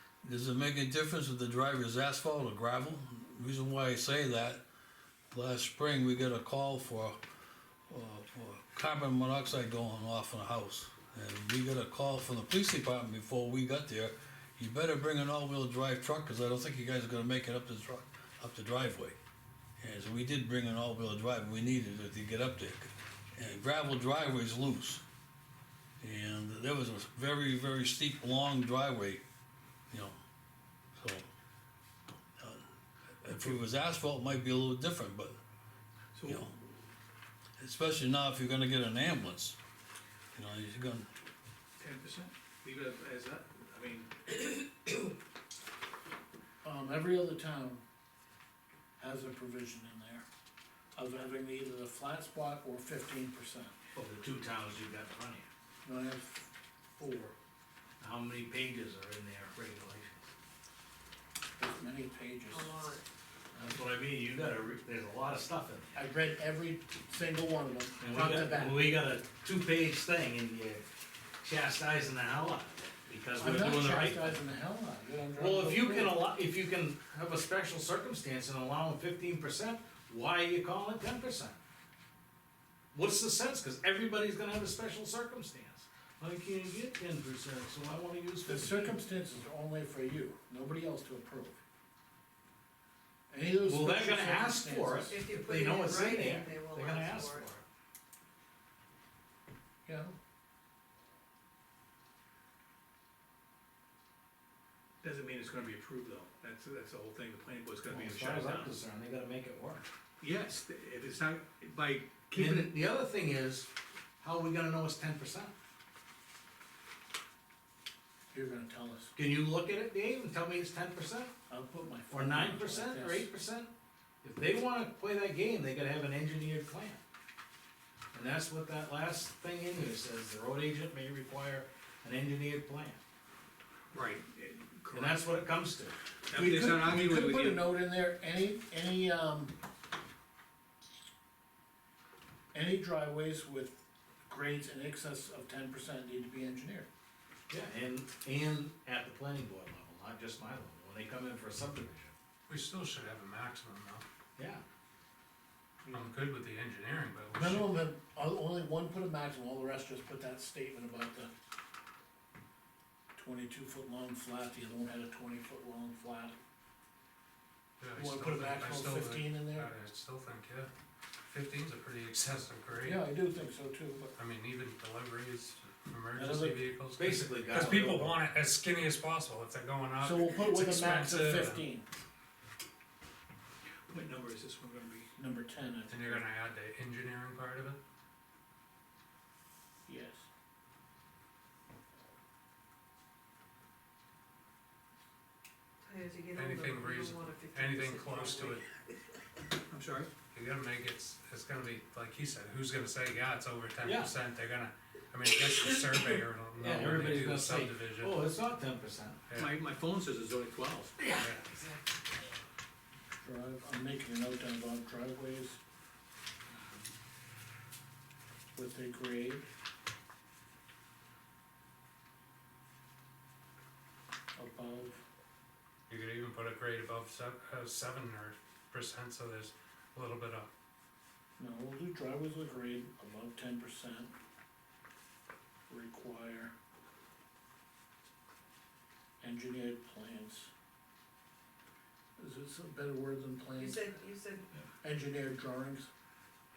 Does it make any difference if the driver's asphalt or gravel? Reason why I say that, last spring, we got a call for, uh, for carbon monoxide going off in a house. And we got a call from the police department before we got there, you better bring an all-wheel drive truck, cause I don't think you guys are gonna make it up the truck, up the driveway. And so we did bring an all-wheel drive, and we needed it to get up there. And gravel driveway's loose. And there was a very, very steep, long driveway you know, so. uh, If it was asphalt, it might be a little different, but, So, you know, especially now if you're gonna get an ambulance, you know, you're gonna, ten percent, leave it as that, I mean, Um, every other town has a provision in there of having either the flat spot or fifteen percent. Of the two towns, you've got plenty. And I have four, How many pages are in their regulations? as many pages. That's what I mean, you gotta, re- there's a lot of stuff in I read every single one of them, there. front And to we back. got, we got a two-page thing and you're chastising the hell out of it because we're I'm not doing the right thing. chastising the hell out of it. I'm Well, driving if you the can road. allow, if you can have a special circumstance and allow them fifteen percent, why are you calling it ten percent? What's the sense, cause everybody's gonna have a special circumstance, I can't get ten percent, so I wanna use The fifteen. circumstances are only for you, nobody else to approve. Any of those. Well, they're special gonna ask for it, circumstances- If you if put it they in know it's in writing, there, they will they're gonna ask for it. Yeah, doesn't mean it's gonna be approved though, that's, that's the whole thing, the planning board's gonna be Well, As far shut as I'm down. concerned, they gotta make it work. Yes, if it's not, by keeping it, And the other thing is, how are we gonna know it's ten percent? you're gonna tell us, Can you look at it, Dave, and tell me it's ten percent, I'll put my. or phone number nine like percent, or this. eight percent? If they wanna play that game, they gotta have an engineered plan. And that's what that last thing in here says, the road agent may require an engineered plan, right, eh, and correct. that's what it comes to. That- We it's could, not we arguing could with put you. a note in there, any, any, um, any driveways with grades in excess of ten percent need to be engineered. Yeah, and, and at the planning board level, not just my level, when they come in for a subdivision, We still should have a maximum though. yeah. I'm good with the engineering, but we should, Minimum, of- o- only one put a maximum, all the rest just put that statement about the twenty-two foot long flat, the other one had a twenty foot long flat. yeah, I You still wanna put a think, I maximum still of think, fifteen in I there? still think, yeah, fifteen's a pretty excessive grade. Yeah, I do think so too, but I mean, even deliveries, Another- emergency vehicles. Basically, guys. Cause people want it as skinny as possible, if they're going up, So we'll put it's with a max of expensive, and fifteen, What number is this one gonna be? number ten, I then think, you're gonna add the engineering part of it. yes. As you get older, Anything you don't reason- want a 50% anything close to driveway. it. I'm sorry? You gotta make it, s- it's gonna be, like he said, who's gonna say, yeah, it's over ten Yeah. percent, they're gonna, I mean, I guess the Yeah, surveyor will know when they everybody's do gonna the say, subdivision. Oh, it's not ten percent. Yeah. My, my phone says it's only twelve. Yeah. Exactly. Drive, I'm making a note down about driveways. With a grade. Above, You could even put a grade above seven, uh, seven or percent, so there's a little bit of no, we'll do driveways with grade above ten percent. Require. Engineered plans. Is this a better word than You plans? said, you said, Engineered drawings,